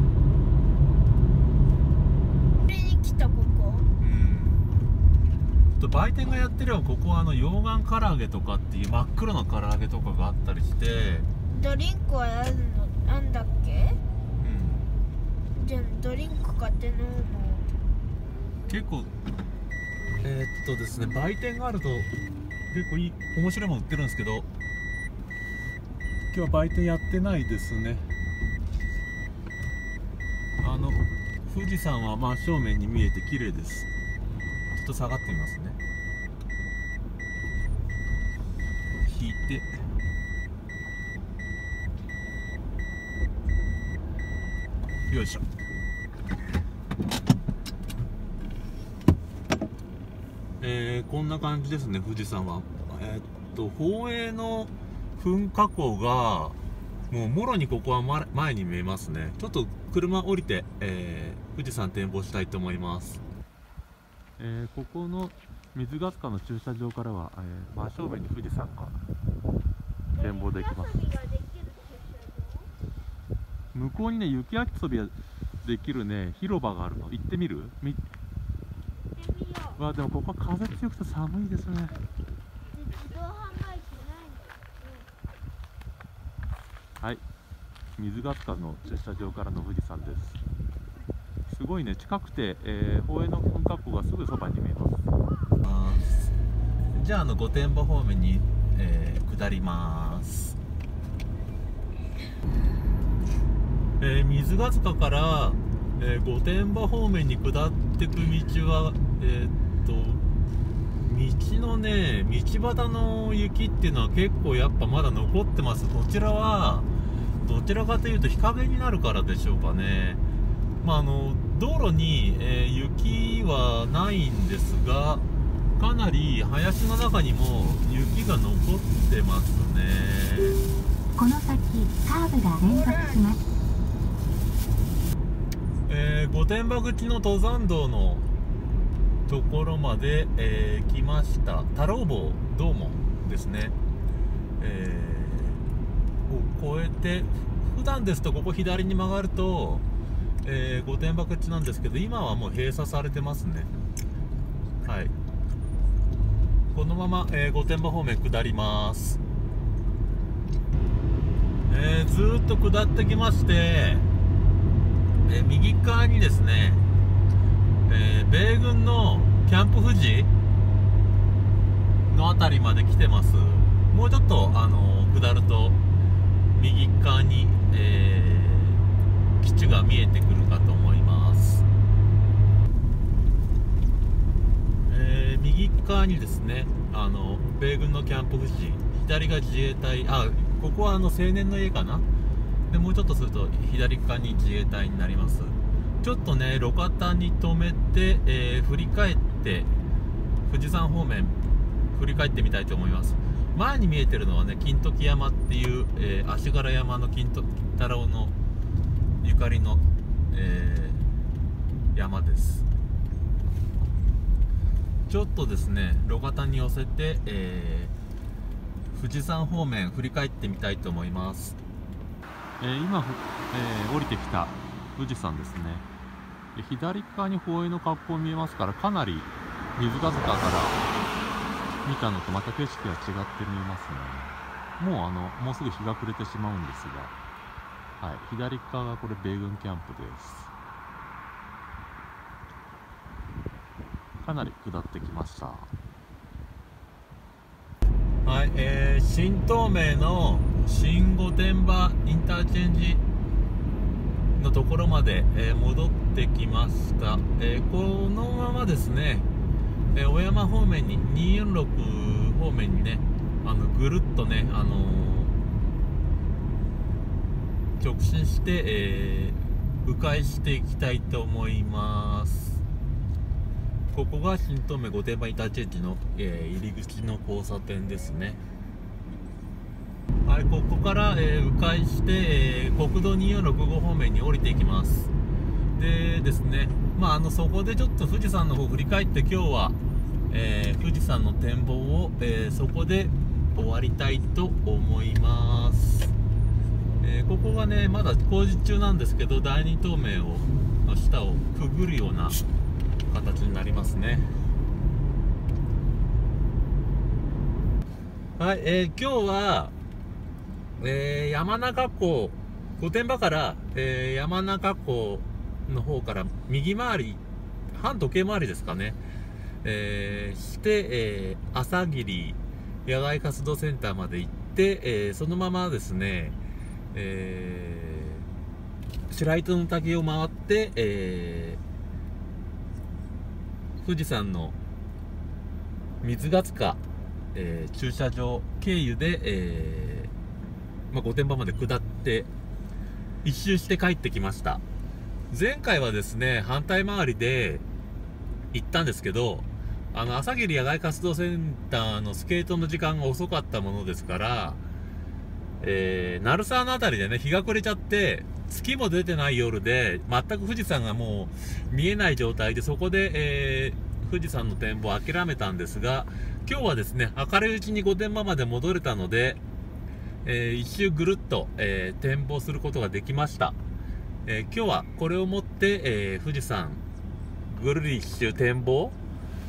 これに来たここ？うん。ちょっと売店がやってればここはあの溶岩唐揚げとかっていう真っ黒な唐揚げとかがあったりして。ドリンクはあるのなんだっけ？うん。じゃあドリンク買って飲むの。結構えーっとですね売店があると結構いい面白いもの売ってるんですけど今日は売店やってないですね。あの富士山は真正面に見えて綺麗です。ちょっと下がってみますね。引いて。よいしょ。えーこんな感じですね富士山は。えーっと宝永の噴火口がもうもろにここは前に見えますね。ちょっと車降りて、えー富士山展望したいと思います、えここの水ヶ塚の駐車場からは、え真正面に富士山が展望できます。向こうにね雪焼きそびができるね広場があるの。行ってみる？わあでもここは風強くて寒いですね。はい。水ヶ塚の駐車場からの富士山です。すごいね。近くて、えー、宝永の噴火口がすぐそばに見えます。じゃああの御殿場方面に、えー下ります。えー水ヶ塚から、えー御殿場方面に下ってく道はえーっと道のね道端の雪っていうのは結構やっぱまだ残ってます。こちらはどちらかというと日陰になるからでしょうかね。まああの道路に、えー雪はないんですがかなり林の中にも雪が残ってますね。この先カーブが連続します。えー御殿場口の登山道のところまで、えー来ました。太郎坊道門ですね、えーを越えて普段ですとここ左に曲がると、えー御殿場口なんですけど今はもう閉鎖されてますね。はい。このまま、えー御殿場方面下ります。えーずーっと下ってきましてえー右側にですね、えー米軍のキャンプ富士の辺りまで来てます。もうちょっと、あの下ると右側に、えー基地が見えてくるかと思います、えー右側にですねあの米軍のキャンプ富士。左が自衛隊。あここはあの青年の家かな？でもうちょっとすると左側に自衛隊になります。ちょっとね路肩に止めて、えー振り返って富士山方面振り返ってみたいと思います。前に見えてるのはね金時山っていう、えー足柄山の金時太郎のゆかりの、えー山です。ちょっとですね路肩に寄せて、えー富士山方面振り返ってみたいと思います、えー今、えー降りてきた富士山ですね。左側に宝永の格好見えますからかなり水ヶ塚から見たのとまた景色が違って見えますね。もうあのもうすぐ日が暮れてしまうんですが。はい。左側がこれ米軍キャンプです。かなり下ってきました。はい、えー、新東名の新御殿場インターチェンジのところまで、えー戻ってきました、えーこのままですね、えー小山方面に246方面にねあのぐるっとね、あのー直進して、えー迂回していきたいと思います。ここが新東名御殿場インターチェンジの、えー入り口の交差点ですね。はい、ここから、えー迂回して、えー国道2465方面に降りていきます。でですね、まあ、あのそこでちょっと富士山の方振り返って今日は、えー富士山の展望を、えーそこで終わりたいと思います、えーここがねまだ工事中なんですけど第二東名をの下をくぐるような形になりますね。はい、えー今日は、えー山中湖御殿場から、えー山中湖の方から右回り反時計回りですかね、えーして、えー朝霧野外活動センターまで行って、えーそのままですね、えー白糸の滝を回って、えー富士山の水ヶ塚、えー駐車場経由で、えーまあ、御殿場まで下って一周して帰ってきました。前回はですね反対回りで行ったんですけどあの朝霧野外活動センターのスケートの時間が遅かったものですから、えー、鳴沢の辺りでね日が暮れちゃって月も出てない夜で全く富士山がもう見えない状態でそこで、えー富士山の展望を諦めたんですが今日はですね明るいうちに御殿場まで戻れたので、えー一周ぐるっと、えー展望することができました、えー今日はこれをもって、えー富士山ぐるり一周展望